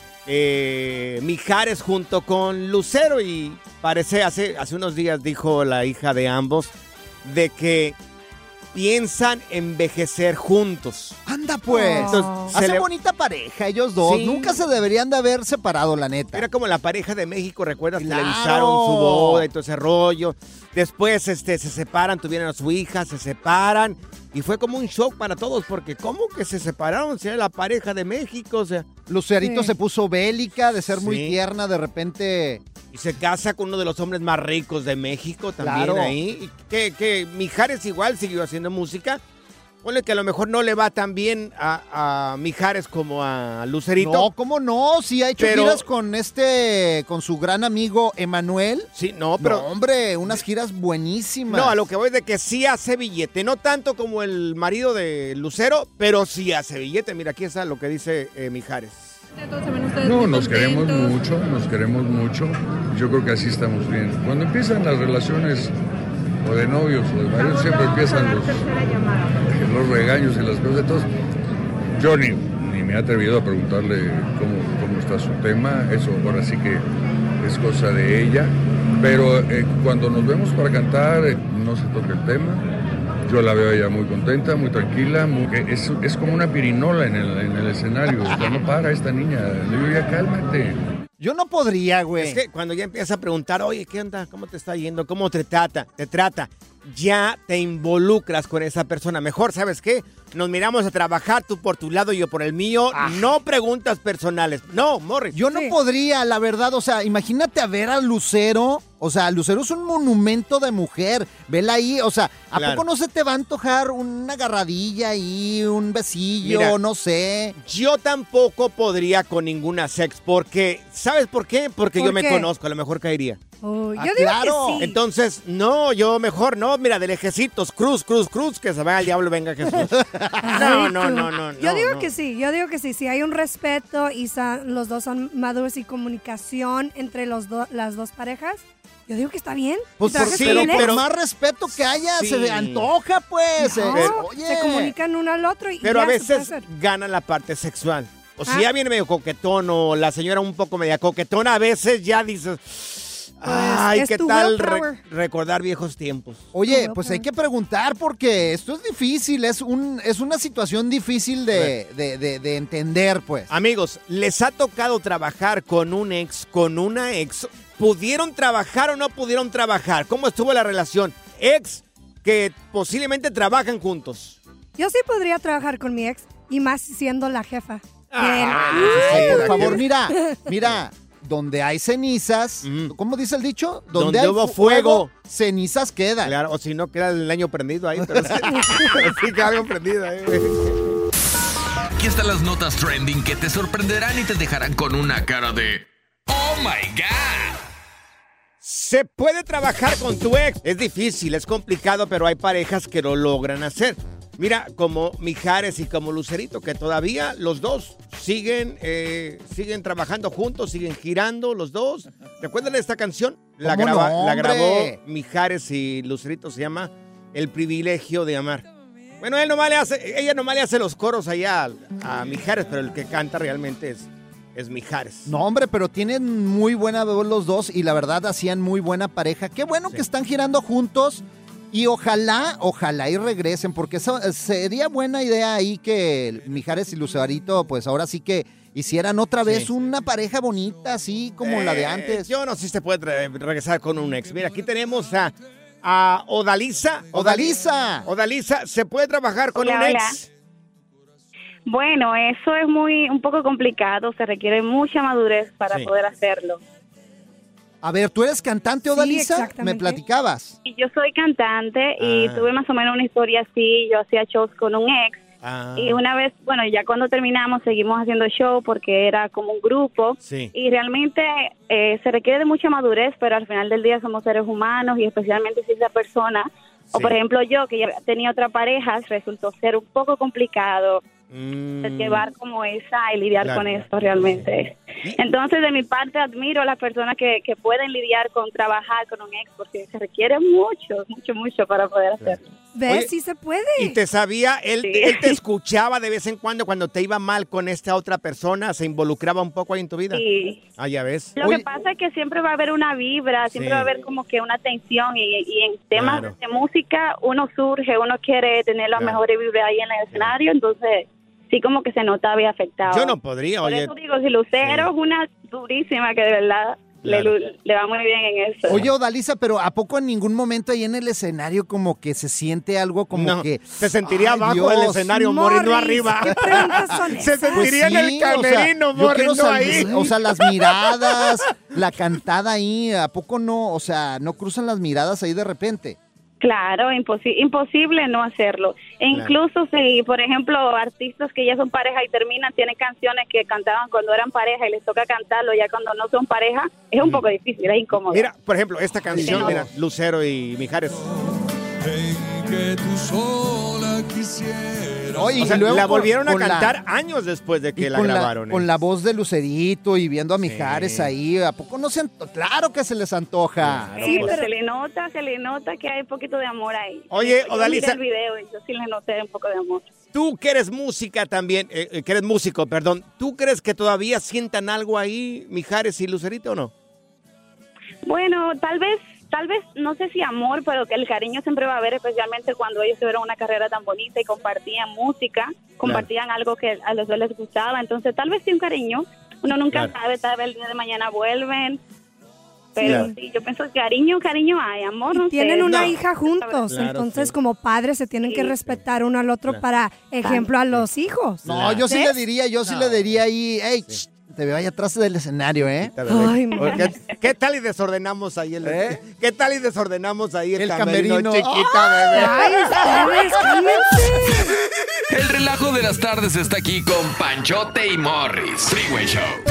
Eh, Mijares junto con Lucero y parece, hace, hace unos días dijo la hija de ambos de que piensan envejecer juntos. Anda pues. Hacen le- bonita pareja ellos dos. Sí. Nunca se deberían de haber separado, la neta. Era como la pareja de México, ¿recuerdas? Claro. Televisaron su boda y todo ese rollo. Después este, se separan, tuvieron a su hija, se separan. Y fue como un shock para todos, porque ¿cómo que se separaron? Si era la pareja de México, o sea. Lucerito Sí. se puso bélica, de ser muy tierna, de repente. Y se casa con uno de los hombres más ricos de México también Claro. ahí. Que, que Mijares igual siguió haciendo música. Ponle que a lo mejor no le va tan bien a, a Mijares como a Lucerito. No, ¿cómo no? Sí, ha hecho Pero- giras con este, con su gran amigo Emanuel. Sí, no, Pero, pero. hombre, unas giras buenísimas. No, a lo que voy es de que sí hace billete. No tanto como el marido de Lucero, pero sí hace billete. Mira, aquí está lo que dice eh, Mijares. No, nos queremos mucho, nos queremos mucho. Yo creo que así estamos bien. Cuando empiezan las relaciones o de novios o de maridos, siempre empiezan los, los regaños y las cosas. Entonces, yo ni, ni me he atrevido a preguntarle cómo, cómo está su tema. Eso ahora sí que es cosa de ella. Pero eh, cuando nos vemos para cantar, eh, no se toca el tema. Yo la veo a ella muy contenta, muy tranquila, muy- es, es como una pirinola en el, en el escenario. Sea, no para esta niña. Le digo, ya cálmate. Yo no podría, güey. Es que cuando ya empieza a preguntar, oye, ¿qué onda? ¿Cómo te está yendo? ¿Cómo te trata? Te trata. Ya te involucras con esa persona. Mejor, ¿sabes qué? Nos miramos a trabajar, tú por tu lado y yo por el mío. No preguntas personales. No, Morris. Yo no podría, la verdad. O sea, imagínate a ver a Lucero. O sea, Lucero es un monumento de mujer. Vela ahí. O sea, ¿a Claro. poco no se te va a antojar una agarradilla ahí, un besillo, Mira, no sé? Yo tampoco podría con ninguna sex porque, ¿sabes por qué? Porque ¿Por yo me conozco, a lo mejor caería. Oh, Ah, yo digo claro. que sí. Entonces, no, yo mejor no, mira, de lejecitos, cruz, cruz, cruz, que se vaya al diablo, venga Jesús. No, no, no, no. Yo no, digo no. que sí, yo digo que sí. Si hay un respeto y los dos son maduros y comunicación entre los do- las dos parejas, yo digo que está bien. Pues por, sí, pero por ex, más respeto que haya, Sí. se antoja, pues. no, Eh, oye. se comunican uno al otro y Pero ya a veces gana la parte sexual. O si Ah. ya viene medio coquetón o la señora un poco media coquetona, a veces ya dices, ay, es ¿qué tu tal re- recordar viejos tiempos? Oye, pues pues. hay que preguntar porque esto es difícil, es un es una situación difícil de, de- de- de entender, pues. Amigos, ¿les ha tocado trabajar con un ex, con una ex? ¿Pudieron trabajar o no pudieron trabajar? ¿Cómo estuvo la relación? Ex que posiblemente trabajan juntos. Yo sí podría trabajar con mi ex y más siendo la jefa. Ah. Ay, sí, por favor, mira, mira, donde hay cenizas, Mm. ¿cómo dice el dicho? Donde hay hubo fu- fuego. cenizas quedan. Claro, o si no, queda el año prendido ahí. Pero sí, pero sí queda algo prendido ahí. Aquí están las notas trending que te sorprenderán y te dejarán con una cara de ¡Oh my God! Se puede trabajar con tu ex. Es difícil, es complicado, pero hay parejas que lo logran hacer. Mira, como Mijares y como Lucerito, que todavía los dos siguen, eh, siguen trabajando juntos, siguen girando los dos. ¿Recuerdan esta canción? La, ¿Cómo graba- no, la hombre? grabó Mijares y Lucerito, se llama El privilegio de amar. Bueno, él nomás le hace, ella nomás le hace los coros allá a, a Mijares, pero el que canta realmente es, es Mijares. No, hombre, pero tienen muy buena voz los dos y la verdad hacían muy buena pareja. Qué bueno que están girando juntos y ojalá, ojalá y regresen, porque eso, eh, sería buena idea ahí que Mijares y Lucerito, pues ahora sí que hicieran otra vez Sí. una pareja bonita, así como la de Eh, antes. Yo no sé si se puede re- regresar con un ex. Mira, aquí tenemos a, a Odalisa. Odalisa. Odalisa, ¿se puede trabajar con Hola, un hola. ex? Bueno, eso es muy un poco complicado, se requiere mucha madurez para Sí. poder hacerlo. A ver, ¿tú eres cantante, Odalisa? Me exactamente. platicabas. Y yo soy cantante y Ah. tuve más o menos una historia así, yo hacía shows con un ex Ah. Y una vez, bueno, ya cuando terminamos seguimos haciendo show porque era como un grupo. Sí. Y realmente eh, se requiere de mucha madurez, pero al final del día somos seres humanos y especialmente si esa persona, o por ejemplo yo que ya tenía otra pareja, resultó ser un poco complicado Mm, llevar como esa y lidiar Claro. con esto realmente. Entonces, de mi parte, admiro a las personas que, que pueden lidiar con trabajar con un ex, porque se requiere mucho, mucho, mucho para poder hacerlo. ¿Ves? Oye, sí se puede. Y te sabía, él, Sí. él te escuchaba de vez en cuando cuando te iba mal con esta otra persona, se involucraba un poco ahí en tu vida. Sí. Ah, ya ves. Lo que pasa es que siempre va a haber una vibra, siempre Sí. va a haber como que una tensión y, y en temas Claro. de música uno surge, uno quiere tener la Claro. mejor vibra ahí en el escenario, entonces sí como que se nota bien afectado. Yo no podría, Por oye. eso digo, si Lucero es una durísima que de verdad Claro. le va muy bien en eso. Oye, Odalisa, pero ¿a poco en ningún momento ahí en el escenario como que se siente algo como No, que... se sentiría abajo del escenario, Morris, no arriba. ¿qué preguntas son Se sentiría en el Pues sí, o sea, camerino, Morris, no sal- ahí. O sea, las miradas, la cantada ahí, ¿a poco no? O sea, ¿no cruzan las miradas ahí de repente? Claro, imposi- imposible no hacerlo. E Claro. incluso si, por ejemplo, artistas que ya son pareja y terminan, tienen canciones que cantaban cuando eran pareja y les toca cantarlo ya cuando no son pareja, es un poco difícil, es incómodo. Mira, por ejemplo, esta canción, no. mira, Lucero y Mijares. que tú sola quisieras. Oye, O sea, y luego la con- volvieron a con la- cantar años después de que la grabaron. ¿eh? con la voz de Lucerito y viendo a Mijares ahí, ¿a poco no se Claro que se les antoja. Sí, pero se le nota, se le nota que hay un poquito de amor ahí. Oye, Yo Odalisa- el video y yo sí le noté un poco de amor. Tú que eres música también, eh, eh, que eres músico, perdón, ¿tú crees que todavía sientan algo ahí, Mijares y Lucerito o no? Bueno, tal vez, tal vez, no sé si amor, pero que el cariño siempre va a haber, especialmente cuando ellos tuvieron una carrera tan bonita y compartían música, compartían algo que a los dos les gustaba, entonces tal vez sí un cariño, uno nunca Claro. sabe, tal vez el día de mañana vuelven, pero sí, yo pienso que cariño, cariño hay, amor, no sé. Tienen una No. hija juntos, Claro, entonces sí. como padres se tienen que respetar uno al otro Claro. para ejemplo a los hijos. No, yo sí ¿Ves? le diría, yo sí le diría ahí, hey, ch, te veo ahí atrás del escenario, ¿eh? Ay, ¿Qué, qué tal y desordenamos ahí el ¿Qué tal y desordenamos ahí el, El camerino, camerino. chiquita bebé? Ay, ustedes. El relajo de las tardes está aquí con Panchote y Morris. Freeway Show.